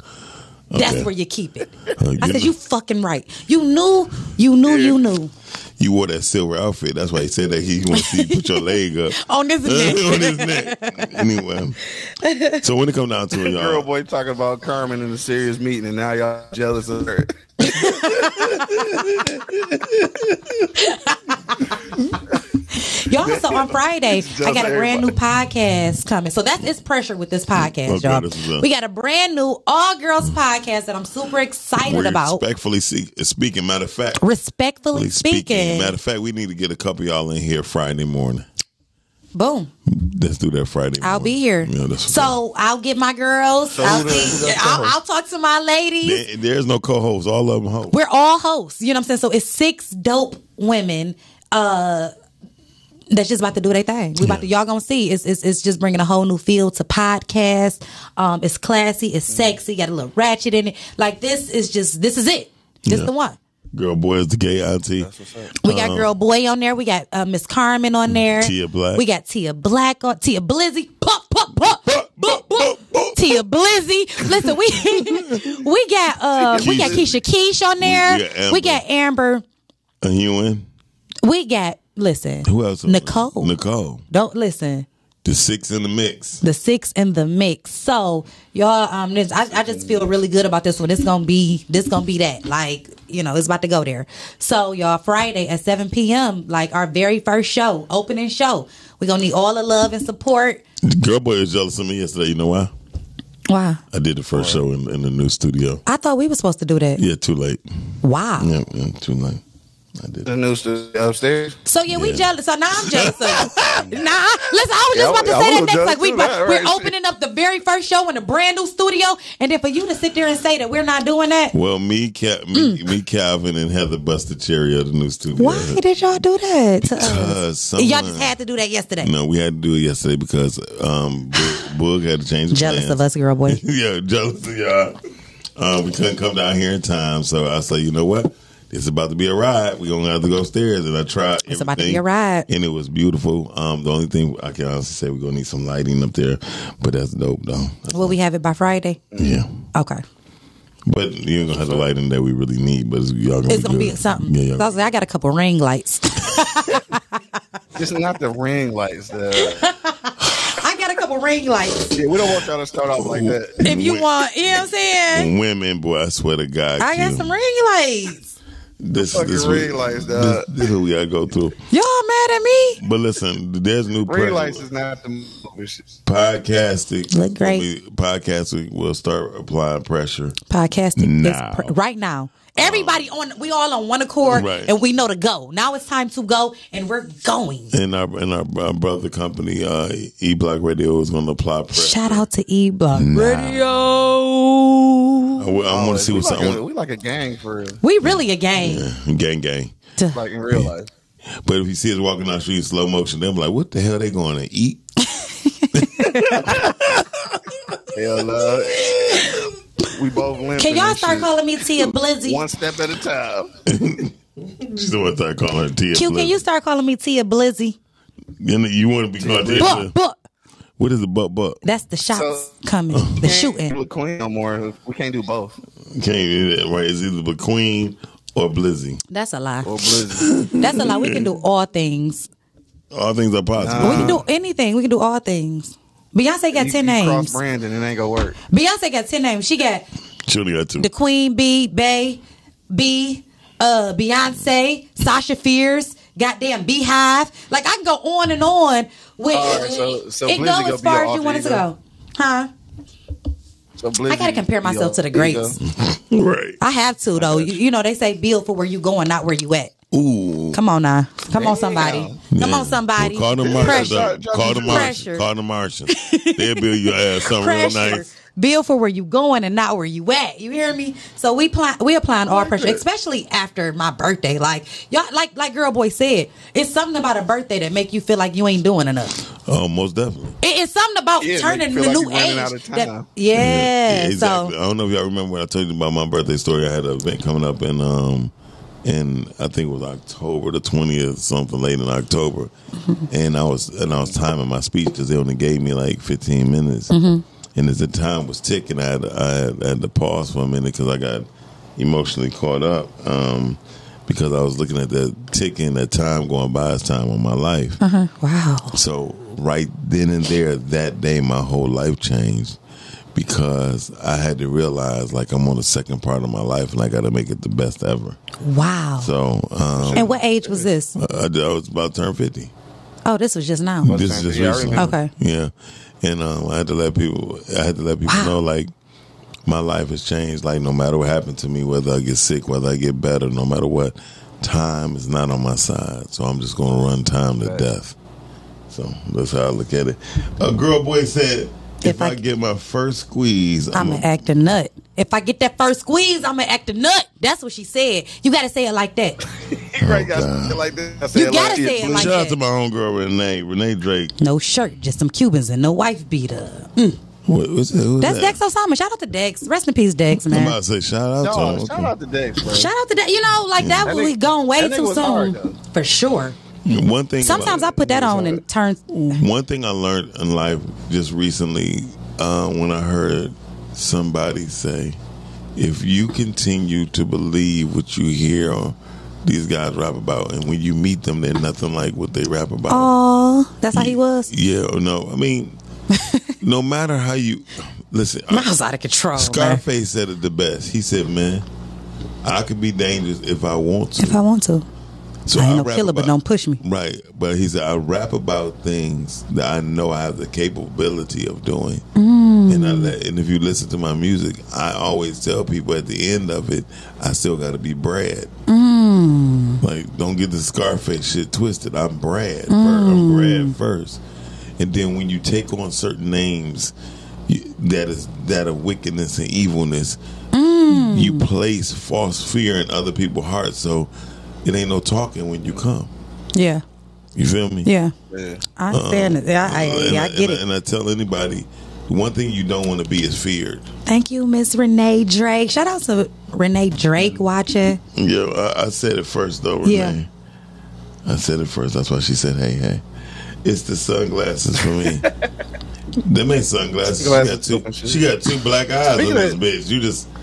That's Okay. where you keep it. Uh, I you said know- you fucking right. You knew, you knew, you knew. you wore that silver outfit. That's why he said that he wants to see you put your leg up. On this on neck. his neck. Anyway, so when it come down to it, y'all, Girl boy talking about Carmen in a serious meeting, and now y'all jealous of her. y'all so on Friday, just I got a brand new everybody. podcast coming. So that's it's pressure with this podcast, Okay, y'all. this is a- we got a brand new all girls podcast that I'm super excited we're about. respectfully see- speaking. Matter of fact, Respectfully speaking, speaking, Matter of fact, we need to get a couple of y'all in here Friday morning. boom. Let's do that Friday. I'll morning. be here. Yeah, that's what's up. so I'll get my girls. I'll, who the- who see, the I'll, co-host? I'll talk to my ladies. There- there's no co-hosts. All of them hoes. We're all hosts. You know what I'm saying? So it's six dope women. Uh, that's just about to do their thing. We about to y'all gonna see. It's, it's it's just bringing a whole new feel to podcast. Um, it's classy. It's Mm. sexy. Got a little ratchet in it. Like this is just this is it. This Yeah. the one. Girl, boy is the gay auntie. We got girl boy on there. We got uh, Miss Carmen on there. Tia Black. We got Tia Black on Tia Blizzy. Pop pop pop. Bup, bup, bup, bup. Tia Blizzy. Listen, we we got uh we got Keisha. Keisha Keish on there. we got Amber. we got Amber. And you in? We got listen. Who else? Nicole. Nicole. Don't listen. The six in the mix. The six in the mix. So y'all, um, this I, I just feel really good about this one. It's gonna be this gonna be that. Like you know, it's about to go there. So y'all, Friday at seven p.m. Like our very first show, opening show. We gonna need all the love and support. Girl, boy is jealous of me yesterday. You know why? Wow. I did the first show in, in the new studio. I thought we were supposed to do that. Yeah, too late. Wow. Yeah, yeah, too late. I did. The news upstairs. So yeah, we Yeah. jealous. So now I'm jealous. Of you. nah, listen. I was Yeah, just about to I- I say that was next. jealous Like we too, right, we're right. opening up the very first show in a brand new studio, and then for you to sit there and say that we're not doing that. Well, me, Cal- me, Mm. me, Calvin, and Heather busted cherry at the new studio. Why did y'all do that to us? Because someone, Y'all just had to do that yesterday. No, we had to do it yesterday because um, Boog, Boog had to change. the Jealous plans. of us, girl boy. yeah, jealous of y'all. Um, we couldn't come down here in time, so I said, you know what? It's about to be a ride. We're gonna have to go upstairs, and I tried. It's about to everything, be a ride. and it was beautiful. Um, the only thing I can honestly say, we're gonna need some lighting up there, but that's dope Mm. though. That's- Will we have it by Friday? yeah, Okay. but you're gonna have the lighting that we really need. But it's, y'all gonna It's be gonna be good. something. Yeah, y'all- So I, was like, I got a couple ring lights. Just not the ring lights. The, I got a couple ring lights. yeah, we don't want y'all to start off like that. If you Wait. want, you know what I'm saying? women, boy, I swear to God, I got Q, some ring lights. This, Fucking this, ring what- lights, uh, dog. This, this is what we gotta go through. Y'all mad at me? But listen, there's new Ring pressure. lights is not the movie. podcasting. Look great. Podcasting will start applying pressure. Podcasting Now. is pr- right now. Everybody on, we all on one accord, Right. and we know to go. Now it's time to go, and we're going. And our and our, our brother company, uh, E Block Radio, is going to apply pressure. Shout out to E Block Nah. Radio. I, want to see we what's Oh, like I A, want- we like a gang for real, We really a gang. gang gang. like in real life. But if you see us walking down the street in slow motion, they're like, "What the hell they going to eat?" Hell, uh, we both limping. Can y'all and start shit. calling me Tia Blizzy? one step at a time? She's the one that calling her Tia. Q, can you start calling me Tia Blizzy? You, know, you want to be called Tia? Buck, Blizz. buck. What is the butt butt? That's the shots So- coming, the Can't do shooting. a Queen no more. We can't do both. Can't do that, right? It's either Queen or Blizzy. That's a lie. Or Blizzard. That's a lie. We can do all things. All things are possible. We can do anything. We can do all things. Beyonce got Uh-huh. You- ten you Cross names. Brandon, it ain't gonna work. Beyonce got ten names. She got She only got two. the Queen Bee, Bay, B, uh, Beyonce, Sasha Fierce, goddamn Beehive. Like I can go on and on with All right, so- so it Blizzy go gonna as be far your as you want it to alter go. Huh? So Blizzard, I gotta compare myself to the greats. Right. I have to though. You, you know they say build for where you going, not where you at. Ooh. Come on now. Come on somebody. Come Yeah. on somebody. Well, call the Martians. Pressure. though. Call the Martians. Pressure. Call the Martians. They'll build your ass something real pressure. nice. Build for where you going and not where you at. You hear me? So we plan we applying all pressure, especially after my birthday. Like y'all, like like girl boy said, it's something about a birthday that make you feel like you ain't doing enough. Oh, most definitely. It is something about Yeah, it make turning you feel the like new you running age. out of that- time. yeah, exactly. so I don't know if y'all remember when I told you about my birthday story. I had an event coming up in um in I think it was October the twentieth, something late in October, and I was and I was timing my speech because they only gave me like fifteen minutes, and as the time was ticking, I had I had, I had to pause for a minute because I got emotionally caught up. Um, because I was looking at the ticking, that time going by, it's time on my life. wow. So right then and there, that day, my whole life changed because I had to realize like I'm on the second part of my life and I got to make it the best ever. Wow. So um, and what age was this? I, I was about to turn fifty. Oh, this was just now. This is just Yeah, I recently. remember. Okay. Yeah, and um, I had to let people. I had to let people Wow. know like. My life has changed. Like no matter what happened to me, whether I get sick, whether I get better, no matter what, time is not on my side. So I'm just gonna run time to death. So that's how I look at it. A girl boy said, "If, If I, I- get my first squeeze, I'm I'm, gonna a, act a nut. If I get that first squeeze, I'm gonna act a nut. That's what she said. You gotta say it like that. You right, gotta God. say it like this. I You it gotta say it like shout out to that. my homegirl Renee, Renee Drake. No shirt, just some Cubans and no wife beater. What, what's that? Who's That's that? Dex Osama. Shout out to Dex. Rest in peace, Dex, I'm man. about to say shout out Dog, to shout out to Dex, bro. Shout out to Dex. You know, like that, That was we nigga- gone way that nigga too was hard, soon. though. For sure. him. One thing. about Sometimes it- I put that on and turn. Mm. One thing I learned in life just recently uh, when I heard somebody say, if you continue to believe what you hear these guys rap about, and when you meet them, they're nothing like what they rap about. Oh, that's how he was. Yeah, or no. I mean, no matter how you listen, uh, Mm. I was out of control. man. Scarface said it the best. He said, man, I could be dangerous if I want to. If I want to, So I ain't no rap killer, but about- don't push me. Right, but he said I rap about things that I know I have the capability of doing, and I let, and if you listen to my music, I always tell people at the end of it, I still got to be Brad. Like, don't get the Scarface shit twisted. I'm Brad. fir- I'm Brad first, and then when you take on certain names you, that is that of wickedness and evilness, you place false fear in other people's hearts. So it ain't no talking when you come. Yeah. You feel me? Yeah. Yeah. I understand it. Yeah, Uh-uh. I, and, I, yeah, I and, get it. and I tell anybody, the one thing you don't want to be is feared. Thank you, Miss Renee Drake. Shout out to Renee Drake watching. Yeah, I, I said it first though, Renee. Yeah. I said it first. That's why she said, "Hey, hey." It's the sunglasses for me. Them ain't sunglasses. Sunglasses She got two. She got two black eyes Speaking on this of- bitch. You just